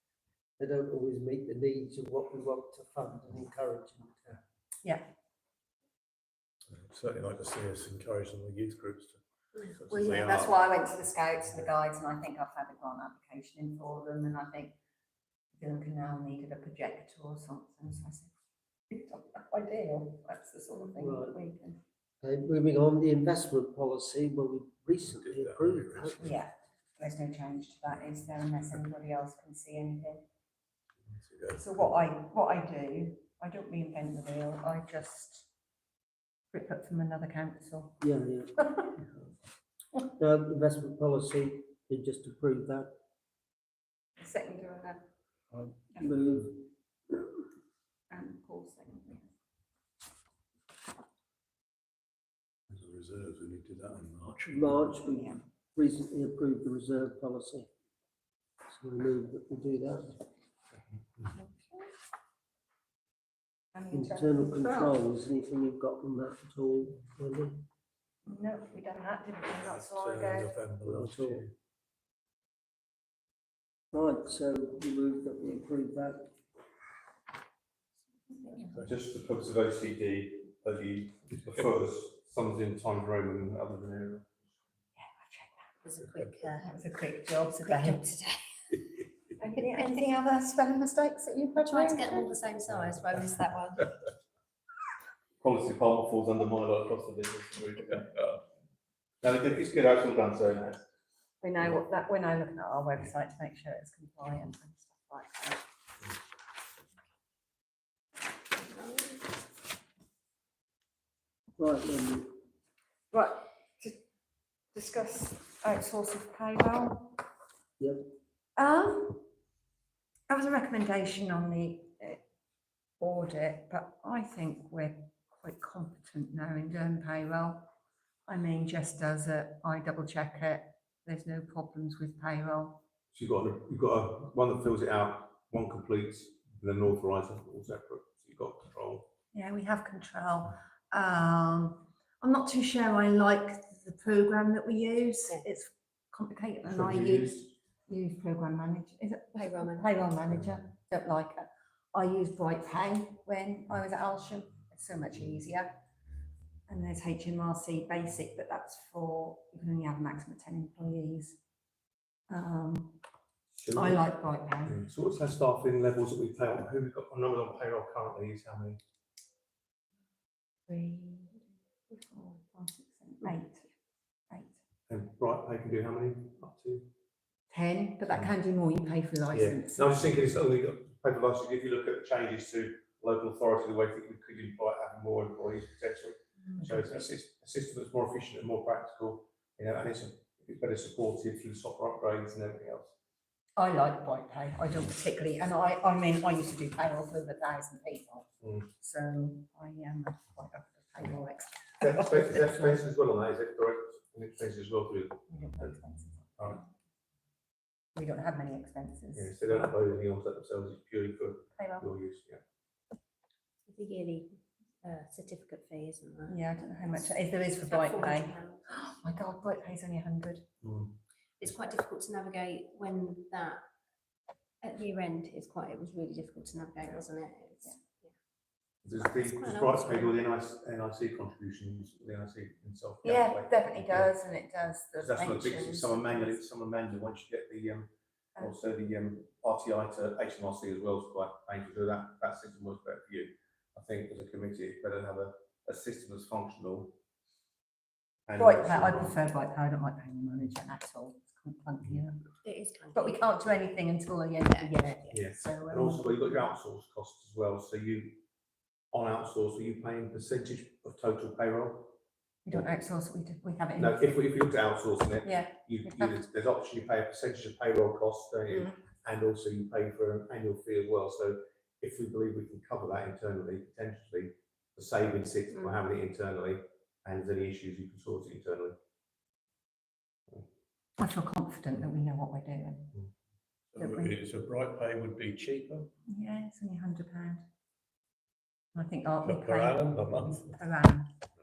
they don't always meet the needs of what we want to fund and encourage in the town. I'd Certainly like to see us encourage some of the youth groups to. such Well, as they yeah, that's are. why I went to the scouts and the guides and I think I've had a grant application in for them and I think Gilham Canal needed a projector or something, so I said, "It's not ideal, that's the sort of thing that we can, Okay, moving on, the investment policy, well, we Did recently that approved really that. recently. yeah. There's no change to that, is there, unless anybody else can see anything. So what I, what I do, I don't reinvent the wheel, I just rip up from another council. Yeah, yeah. Now, the investment policy, we just approved that. Second, or that, Move, and Paul um, second. There's a reserve, and we did that in March. March, we Yeah. recently approved the reserve policy. So we move that we do that. And the Internal controls, anything you've got on that at all, Wendy? No, we done that, didn't we, not so long Uh, ago. November Not last at all. year. Right, so we move that we approve that. Just the purpose of OCD, that you prefer something in Times Roman other than era. was a quick, uh, That was a quick job quick today. job today. Any- Anything other spelling mistakes that you've I tried to get them all the same size, but I missed that one. Policy department falls under my lot across the business. No, it- it's good, actually done, so nice. We know what that, we're now looking at our website to make sure it's compliant and stuff like that. Right, then, Right, to discuss outsourcing of payroll. Yep. Um, that was a recommendation on the eh, audit, but I think we're quite competent now in doing payroll. I mean, just as a, I double check it, there's no problems with payroll. So you've got, you've got a- one that fills it out, one completes, and then authorises it all separate. So you've got control. Yeah, we have control. Um, I'm not too sure I like the program that we use. Yeah. It's complicated and So I you use use- use program manager, is it Payroll manager. payroll manager? Don't like it. I used Bright Pay when I was at Alsham. It's so much easier. And there's HMRC Basic, but that's for, you can only have a maximum of ten employees. Um, I like Bright Pay. Mm. So what's our staffing levels that we pay on? Who we've got, I know we're on payroll currently, is how many? Three, four, five, six, seven, eight, eight. And Bright Pay can do how many? Up to? 10, but that can do more, you pay for the Yeah, license. no, I was just thinking, it's only got paper license, if you look at the changes to local authority, the way that we could invite having more employees potentially. Mm. So it's a sys- a system that's more efficient and more practical, you know, and it's, a- it's better supported through software upgrades and everything else. I like white pay, I don't particularly, and I, I mean, I used to do payroll for over a thousand people. Mm. So I am quite a payroll expert. Death space, death space as well on that, is it correct? And it says as well through, We don't have expenses. Alright. We don't have many you know, expenses. so they don't upload any onto themselves, it's purely for Payroll. your use, yeah. The yearly uh, certificate fee, isn't there? Yeah, I don't know how much, if there is for It's about white pay. £40. Oh My God, white pay's only 100. It's quite difficult to navigate when that, at year end, it's quite, it was really difficult to navigate, wasn't it? It's- Does the, That's quite does an Bright old Pay do all school. the NIC, NIC contributions, the NIC itself? Yeah, like- definitely yeah. does, and it does Because the That's what it is, pensions. someone manually, someone manually, once you get the, um, Um, also the, um, RTI to HMRC as well, so like, thank you for that, that system works better for you. I think as a committee, it's better to have a, a system that's functional. and White pay, also- I prefer white pay, I don't like payroll manager at all. It's quite clunky, yeah. It is kind of. But we can't do anything until the end of the year. Yeah. So, um, And also, well, you've got your outsource costs as well, so you, on outsource, are you paying percentage of total payroll? we don't outsource, it, we do, we have it in. No, if we, if you look at outsourcing it, Yeah, you, We'd you, have- there's- there's option, you pay a percentage of payroll costs, don't you? And also you pay for an annual fee as well, so if we believe we can cover that internally, potentially, the saving six, we're having it internally, and there's any issues, you can sort it internally. I feel confident that we know what we're doing. So it would be- So bright pay would be cheaper Yeah, it's only hundred pound. I think aren't we per per paying annum, a month. around